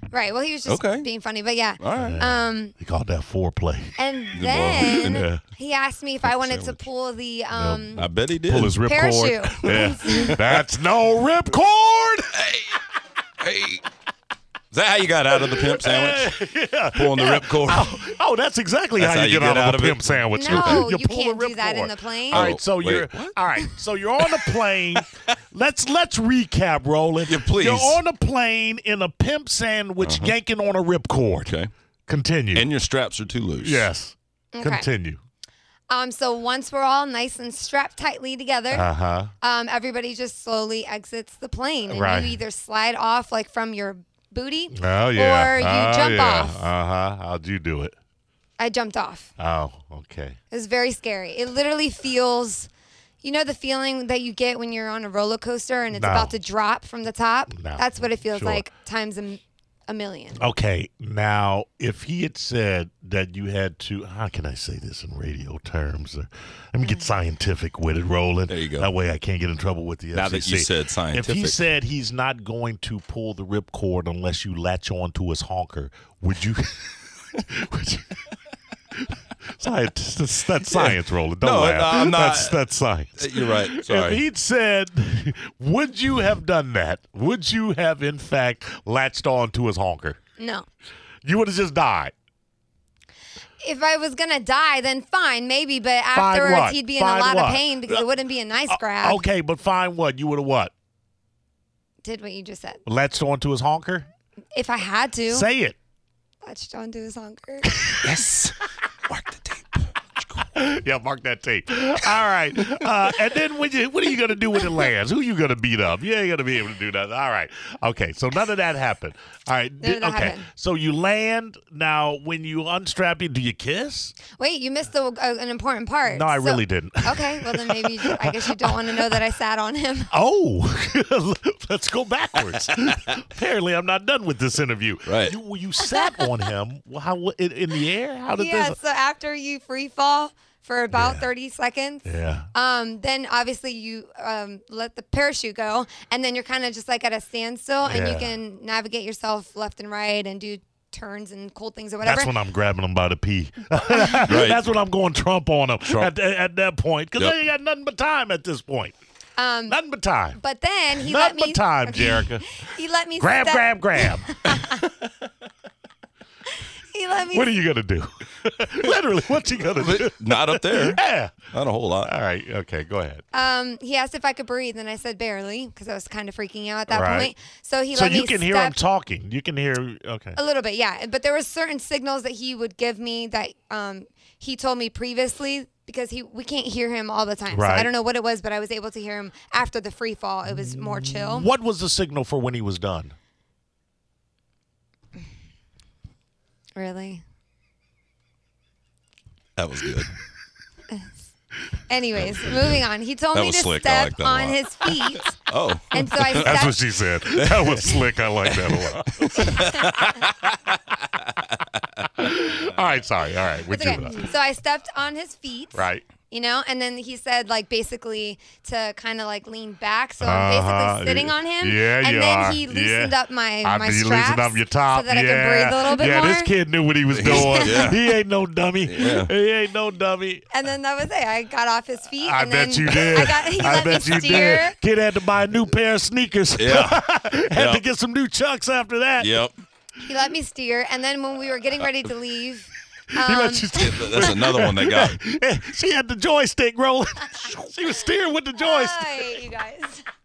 Right. Well, he was just Okay. being funny, but yeah. Uh-huh. All right. Um, They call that foreplay. and Well, then yeah. he asked me if I wanted to pull the um. I bet he did. Pull his ripcord. Parachute. Yeah. That's no ripcord. Hey. Is that how you got out of the pimp sandwich? Pulling the ripcord. Oh, oh, that's exactly That's how, you, get, out, of it. a pimp sandwich. No, you pull the can't do that in ripcord. the plane. All right, Oh, so wait, you're what? all right. So you're on a plane. let's let's recap, Roland. Yeah, please. Uh-huh. You're on a plane in a pimp sandwich, yanking on a ripcord. Okay. Continue. And your straps are too loose. yes. Okay. Continue. Um, so once we're all nice and strapped tightly together, Uh huh. Uh-huh. um, everybody just slowly exits the plane. And Right. you either slide off like from your booty Oh yeah. or you oh, jump yeah. off. Uh huh. How'd you do it? I jumped off. Oh, okay. It was very scary. It literally feels You know the feeling that you get when you're on a roller coaster and it's No. about to drop from the top? No. That's what it feels Sure. like times a, m- a million. Okay, now if he had said that you had to, how can I say this in radio terms? Uh, Let me get scientific with it, Roland. There you go. That way I can't get in trouble with the Now FCC. that you said If he scientific. said he's not going to pull the ripcord unless you latch on to his honker, would you? would you science, that's, that's science, Roland. Don't No, laugh. no, I'm not- Uh, That's, that's science. You're right. Sorry. If he'd said, would you have done that? Would you have, in fact, latched on to his honker? No. You would have just died. If I was going to die, then fine, maybe. But Fine afterwards, what? he'd be Fine in a lot what? of pain because Uh, it wouldn't be a nice grab. O- okay, but fine. What you would have what Did what you just said. latched onto his honker? If I had to, Say it. watched on to his hunger. yes. Mark the tape. Yeah, mark that tape. All right, uh, and then when you, what are you gonna do when it lands? Who you gonna beat up? You ain't gonna be able to do nothing. All right, okay. So none of that happened. All right, None of that okay. happened. So you land now. When you unstrap it, do you kiss? Wait, you missed the, uh, an important part. No, I So- Oh. really didn't. Okay, well then maybe you ju- I guess you don't want to know that I sat on him. Oh, let's go backwards. Apparently, I'm not done with this interview. Right. You, you sat on him. How in, in the air? How did yeah, this? so after you free fall for about 30 seconds, Yeah. um, then obviously you um, let the parachute go, and then you're kind of just like at a standstill, and Yeah. you can navigate yourself left and right and do turns and cool things or whatever. That's when I'm grabbing them by the pee. Right. That's when I'm going Trump on them At, at that point because Yep. they ain't got nothing but time at this point. Um, Nothing but time. but then he nothing let me but time, Jerica. He let me Grab, grab, step- grab. He let me. what are you gonna do? Literally, what you gonna do? Not up there. Yeah. Not a whole lot. All right. Okay. Go ahead. um, he asked if I could breathe, and I said barely because I was kind of freaking out at that Right. point. So he so let me you can hear him step- Oh. talking. You can hear. Okay. A little bit, yeah. But there were certain signals that he would give me that um, he told me previously because he we can't hear him all the time. So Right. I don't know what it was, but I was able to hear him after the free fall. It was more chill. What was the signal for when he was done? Really? That was good. Anyways, moving on. He told That me was to slick. I like step that a on lot. his feet, Oh. and so I stepped. she said. That was slick. I like that a lot. all right. Sorry. All right. We're It's okay. So I stepped on his feet. Right. You know, and then he said like basically to kind of like lean back, so Uh-huh. I'm basically sitting on him. Yeah, and you then are. he loosened Yeah. up my I my mean, straps loosen up your top. so that yeah. I can breathe a little bit yeah, more. this kid knew what he was doing. Yeah. He ain't no dummy. Yeah. He ain't no dummy. And then that was it. I got off his feet. I and bet then you did. I, got, he let bet me you steer. did. Kid had to buy a new pair of sneakers. Yeah. had to Yep. get some new chucks after that. Yep. He let me steer. And then when we were getting ready to leave, He um, let you Yeah, th- That's another one they got. she had the joystick rolling. she was steering with the joystick. Hi, you guys.